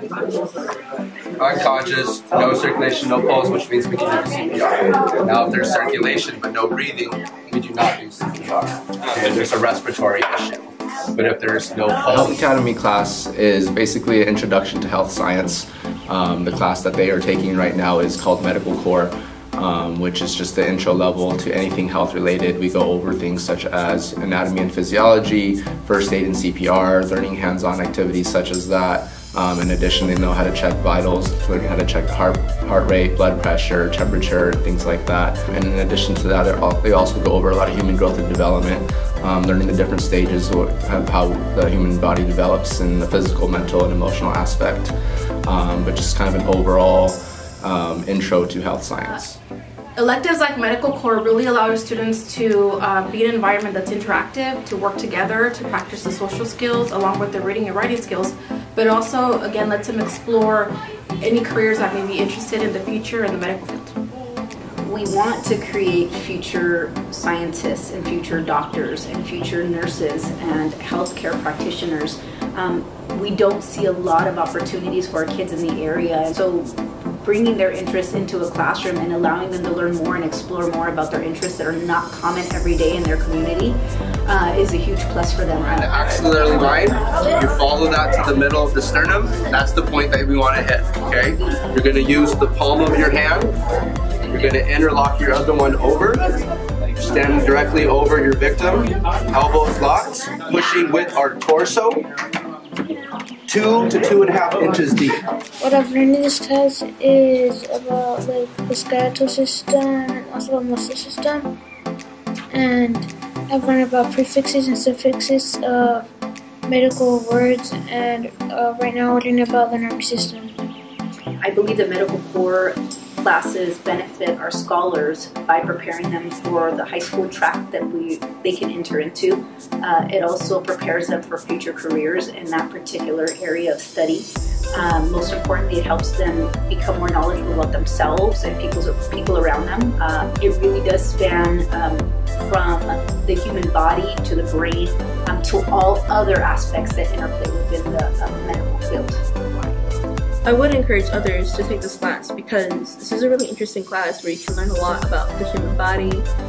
Unconscious, no circulation, no pulse, which means we can do CPR. Now, if there's circulation but no breathing, we do not do CPR. And there's a respiratory issue. But if there's no Health Academy class is basically an introduction to health science. Um, the class that they are taking right now is called Medical Core, um, which is just the intro level to anything health related. We go over things such as anatomy and physiology, first aid and CPR, learning hands-on activities such as that. Um, in addition, they know how to check vitals, learning how to check heart, heart rate, blood pressure, temperature, things like that. And in addition to that, they also go over a lot of human growth and development, um, learning the different stages of how the human body develops in the physical, mental, and emotional aspect. Um, but just kind of an overall um, intro to health science. Electives like medical core really allow our students to uh, be in an environment that's interactive, to work together, to practice the social skills along with the reading and writing skills, but also again lets them explore any careers that may be interested in the future in the medical field. We want to create future scientists and future doctors and future nurses and healthcare practitioners. Um, we don't see a lot of opportunities for our kids in the area, and so bringing their interests into a classroom and allowing them to learn more and explore more about their interests that are not common every day in their community uh, is a huge plus for them. the axillary line, you follow that to the middle of the sternum. That's the point that we want to hit, okay? You're going to use the palm of your hand. You're going to interlock your other one over. Standing directly over your victim, elbows locked, pushing with our torso, two to two and a half inches deep. What I've learned in this class is about like the skeletal system and also the muscle system. And I've learned about prefixes and suffixes of medical words and uh, right now we're learning about the nervous system. I believe the medical core classes benefit our scholars by preparing them for the high school track that we they can enter into. Uh, it also prepares them for future careers in that particular area of study. Um, most importantly, it helps them become more knowledgeable about themselves and people's, people around them. Uh, it really does span um, from the human body to the brain um, to all other aspects that interplay within the uh, medical field. I would encourage others to take this class because this is a really interesting class where you can learn a lot about the human body.